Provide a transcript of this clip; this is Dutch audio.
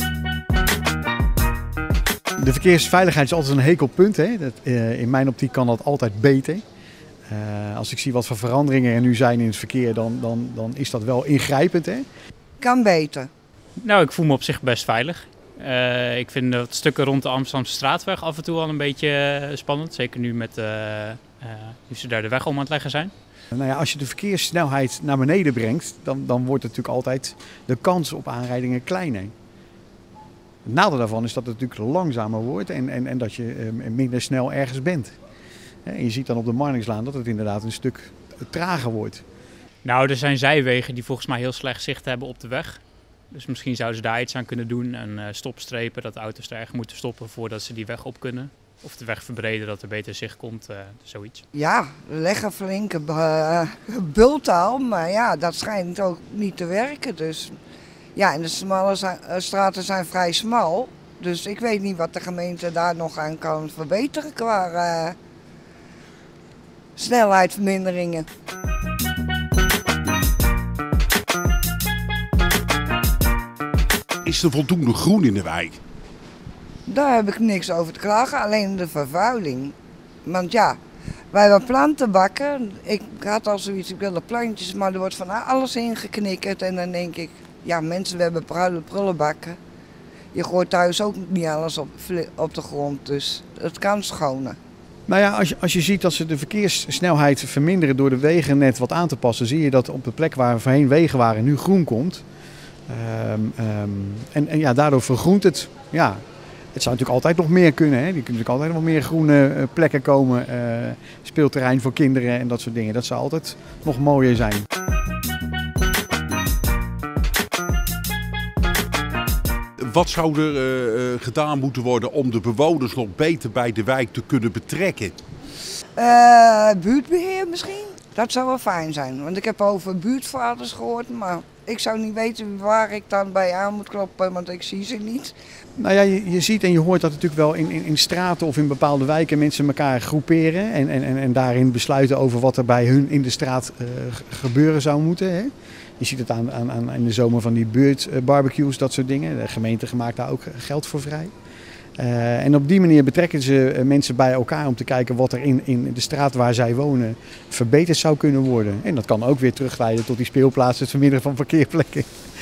De verkeersveiligheid is altijd een hekelpunt. Hè? Dat, uh, in mijn optiek kan dat altijd beter. Uh, als ik zie wat voor veranderingen er nu zijn in het verkeer, dan, dan, dan is dat wel ingrijpend. Hè? Kan beter. Nou, ik voel me op zich best veilig. Uh, ik vind het stukken rond de Amsterdamse straatweg af en toe al een beetje spannend. Zeker nu met nu ze daar de weg om aan het leggen zijn. Nou ja, als je de verkeerssnelheid naar beneden brengt, dan, dan wordt natuurlijk altijd de kans op aanrijdingen kleiner. Het nadeel daarvan is dat het natuurlijk langzamer wordt en, en, en dat je minder snel ergens bent. En je ziet dan op de Marnixlaan dat het inderdaad een stuk trager wordt. Nou, er zijn zijwegen die volgens mij heel slecht zicht hebben op de weg. Dus misschien zouden ze daar iets aan kunnen doen en uh, stopstrepen, dat auto's er erg moeten stoppen voordat ze die weg op kunnen. Of de weg verbreden dat er beter zicht komt, uh, zoiets. Ja, leggen flinke uh, bultaal, maar ja, dat schijnt ook niet te werken. Dus ja, en de smalle straten zijn vrij smal. Dus ik weet niet wat de gemeente daar nog aan kan verbeteren qua snelheidsverminderingen. Is er voldoende groen in de wijk? Daar heb ik niks over te klagen, alleen de vervuiling. Want ja, wij hebben plantenbakken. Ik had al zoiets, ik wilde plantjes, maar er wordt van alles ingeknikkerd. En dan denk ik, ja mensen, we hebben pruilen prullenbakken. Je gooit thuis ook niet alles op, op de grond, dus het kan schonen. Nou ja, als je, als je ziet dat ze de verkeerssnelheid verminderen door de wegen net wat aan te passen, zie je dat op de plek waar voorheen wegen waren nu groen komt. Um, um, en, en ja, daardoor vergroent het. Ja, het zou natuurlijk altijd nog meer kunnen. Hè. Er kunnen natuurlijk altijd nog meer groene plekken komen. Uh, speelterrein voor kinderen en dat soort dingen. Dat zou altijd nog mooier zijn. Wat zou er uh, gedaan moeten worden om de bewoners nog beter bij de wijk te kunnen betrekken? Uh, buurtbeheer misschien? Dat zou wel fijn zijn. Want ik heb over buurtvaders gehoord, maar ik zou niet weten waar ik dan bij aan moet kloppen, want ik zie ze niet. Nou ja, je, ziet en je hoort dat natuurlijk wel in, in, in, straten of in bepaalde wijken mensen elkaar groeperen en, en, en daarin besluiten over wat er bij hun in de straat uh, gebeuren zou moeten. Hè. Je ziet het aan, aan, aan in de zomer van die buurtbarbecues, dat soort dingen. De gemeente maakt daar ook geld voor vrij. Uh, en op die manier betrekken ze mensen bij elkaar om te kijken wat er in, in de straat waar zij wonen verbeterd zou kunnen worden. En dat kan ook weer terugleiden tot die speelplaatsen, het verminderen van parkeerplekken.